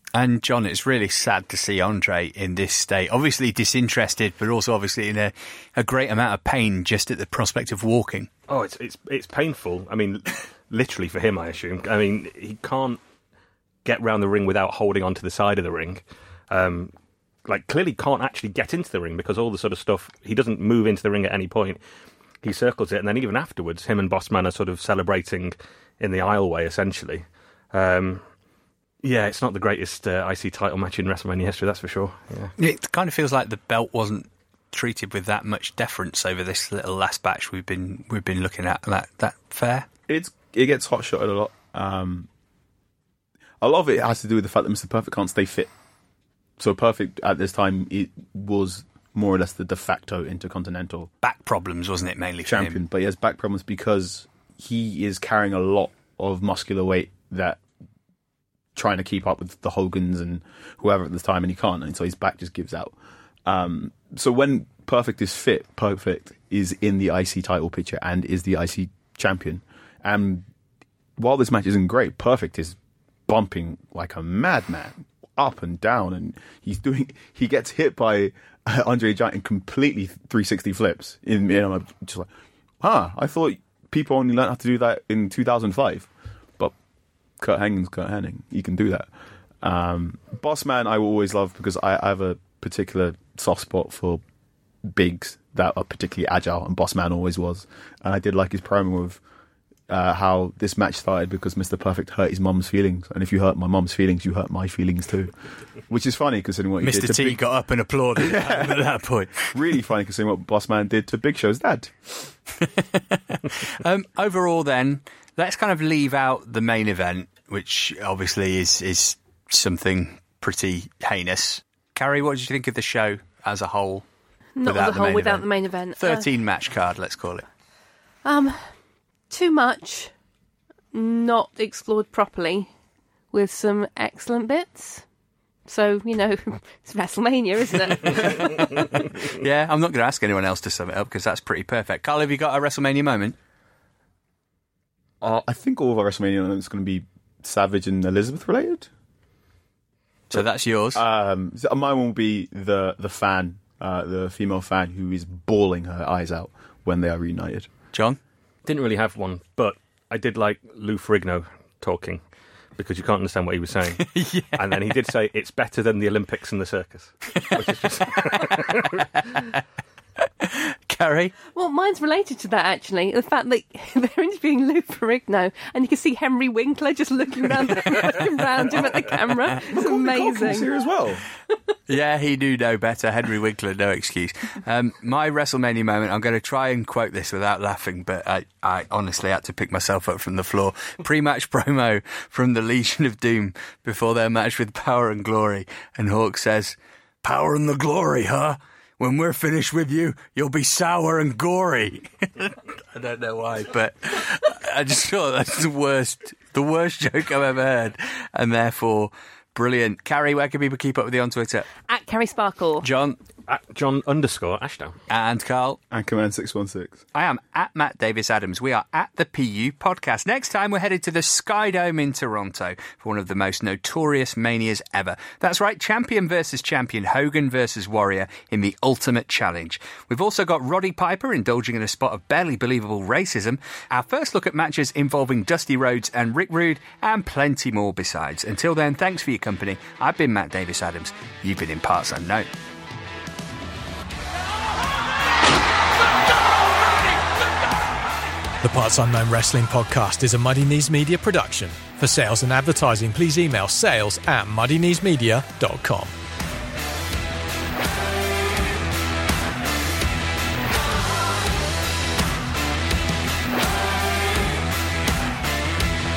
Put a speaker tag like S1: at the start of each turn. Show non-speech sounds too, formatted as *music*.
S1: And John, it's really sad to see Andre in this state. Obviously disinterested, but also obviously in a, a great amount of pain just at the prospect of walking.
S2: Oh, it's it's it's painful. I mean, literally for him, I assume. I mean, he can't get round the ring without holding onto the side of the ring. Um, like clearly can't actually get into the ring because all the sort of stuff he doesn't move into the ring at any point. He circles it, and then even afterwards, him and Bossman are sort of celebrating in the aisleway, essentially. Um, yeah, it's not the greatest uh, IC title match in WrestleMania history, that's for sure. Yeah.
S1: It kind of feels like the belt wasn't treated with that much deference over this little last batch we've been we've been looking at. That that fair?
S3: it's it gets hot shotted a lot. Um, a lot of it has to do with the fact that Mr. Perfect can't stay fit. So Perfect at this time it was more or less the de facto intercontinental
S1: Back problems, wasn't it mainly
S3: champion, but he has back problems because he is carrying a lot of muscular weight that trying to keep up with the Hogans and whoever at the time, and he can't, and so his back just gives out. Um, so when Perfect is fit, Perfect is in the IC title picture and is the IC champion. And while this match isn't great, Perfect is bumping like a madman up and down, and he's doing. He gets hit by uh, Andre Giant and completely 360 flips. In, and I'm just like, huh? I thought people only learned how to do that in 2005, but Curt Hennig's Curt Hennig. He can do that. Um, Boss Man, I will always love because I, I have a particular soft spot for bigs that are particularly agile, and Boss Man always was. And I did like his promo of uh, how this match started because Mr. Perfect hurt his mum's feelings, and if you hurt my mum's feelings, you hurt my feelings too. Which is funny considering what he did
S1: Mr.
S3: to
S1: T
S3: Big,
S1: got up and applauded *laughs* at that *laughs* point.
S3: really funny considering what Boss Man did to Big Show's dad. *laughs*
S1: Um, overall, then, let's kind of leave out the main event, which obviously is is something pretty heinous. Carrie, what did you think of the show as a whole?
S4: Not as a
S1: the
S4: whole
S1: main
S4: without
S1: event?
S4: the main event. Uh,
S1: Thirteen match card, let's call it.
S4: Um, too much, not explored properly, with some excellent bits. So you know, *laughs* it's WrestleMania, isn't it? *laughs*
S1: Yeah, I'm not going to ask anyone else to sum it up because that's pretty perfect. Carl, have you got a WrestleMania moment?
S3: Uh, I think all of our WrestleMania moments going to be Savage and Elizabeth related.
S1: So that's yours.
S3: Um, so mine will be the the fan, uh, the female fan who is bawling her eyes out when they are reunited.
S1: John?
S2: Didn't really have one, but I did like Lou Ferrigno talking because you can't understand what he was saying. *laughs* And then he did say it's better than the Olympics and the circus, which is just *laughs* *laughs*
S1: Carrie?
S4: Well, mine's related to that actually. The fact that *laughs* they're interviewing Lou Ferrigno and you can see Henry Winkler just looking around, looking *laughs* around him at the camera. *laughs* It's amazing.
S3: here as well.
S1: Yeah, he knew no better. Henry Winkler, no excuse. Um, my WrestleMania moment, I'm going to try and quote this without laughing, but I, I honestly had to pick myself up from the floor. Pre match promo from the Legion of Doom before their match with Power and Glory. And Hawk says, Power and the Glory, huh? When we're finished with you, you'll be sour and gory. *laughs* I don't know why, but I just thought that's the worst, the worst joke I've ever heard, and therefore brilliant. Carrie, where can people keep up with you on Twitter?
S4: At Carrie Sparkle.
S1: John
S2: at John underscore Ashdown.
S1: and Carl.
S3: And Command 616.
S1: I am at Matt Davies-Adams. We are at the PU podcast. Next time, we're headed to the Sky Dome in Toronto for one of the most notorious manias ever. That's right, champion versus champion, Hogan versus Warrior in the Ultimate Challenge. We've also got Roddy Piper indulging in a spot of barely believable racism, our first look at matches involving Dusty Rhodes and Rick Rude, and plenty more besides. Until then, thanks for your company. I've been Matt Davies-Adams. You've been in Parts Unknown.
S5: The Parts Unknown Wrestling Podcast is a Muddy Knees Media production. For sales and advertising, please email sales at muddykneesmedia.com.